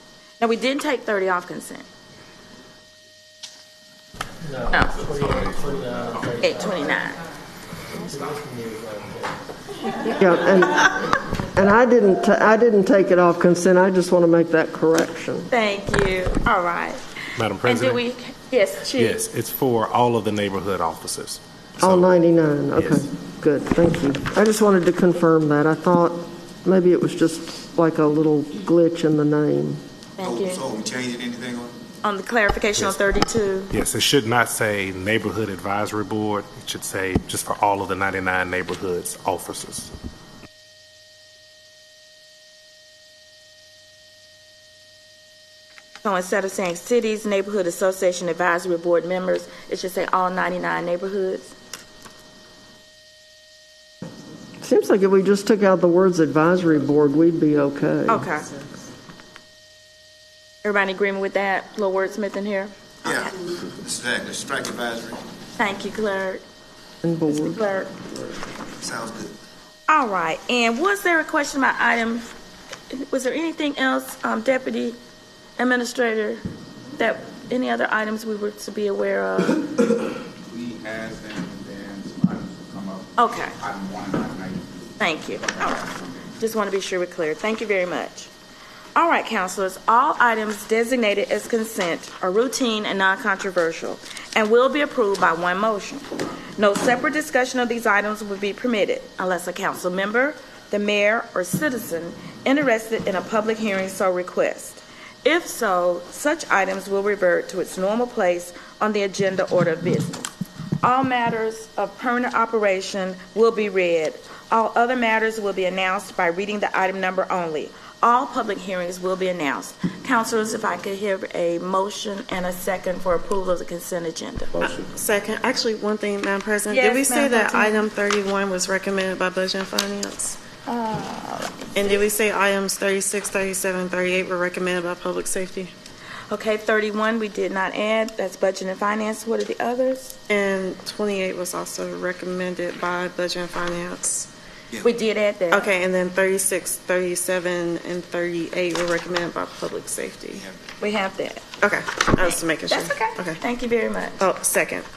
Now, we did take 30 off consent. No. 829. Yeah, and, and I didn't, ta- I didn't take it off consent, I just want to make that correction. Thank you. All right. Madam And did President? we, yes, Chief? Yes, it's for all of the neighborhood officers. So- All 99, okay, Yes. good, thank you. I just wanted to confirm that. I thought maybe it was just like a little glitch in the name. Thank So- you. So, we changing anything on? On the clarification on 32, Yes, it should not say Neighborhood Advisory Board. It should say just for all of the 99 neighborhoods officers. so instead of saying cities, neighborhood association advisory board members, it should say all 99 neighborhoods? Seems like if we just took out the words advisory board, we'd be okay. Okay. Everybody in agreement with that? Little wordsmith in here? Yeah, let's strike, let's strike advisory, Thank you, clerk. And board. Clerk. sounds good. Mm-hmm. All right, and was there a question about item, was there anything else, um, Deputy Administrator, that, any other items we were to be aware of? We had them, and then some items will come up. Okay. Item one and item eight. Thank you. All right. Just want to be sure we're clear. Thank you very much. All right, counselors, all items designated as consent are routine and non-controversial and will be approved by one motion. No separate discussion of these items will be permitted unless a council member, the mayor, or citizen interested in a public hearing so requests. If so, such items will revert to its normal place on the agenda order of business. All matters of permanent operation will be read. All other matters will be announced by reading the item number only. All public hearings will be announced. Counselors, if I could hear a motion and a second for approval of the consent agenda. Second, actually, one thing, Madam President, Yes, did we say Madam that President. item thirty-one was recommended by Budget and Finance? Uh, And did we say items 36, 37, 38 were recommended by Public Safety? Okay, 31, we did not add. That's budget and finance. What are the others? And twenty-eight was also recommended by Budget and Finance. We did add that. Okay, and then 36, 37, and thirty-eight were recommended by Public Safety. We have that. Okay, I was making sure. That's okay. Okay. Thank you very much. Oh, second.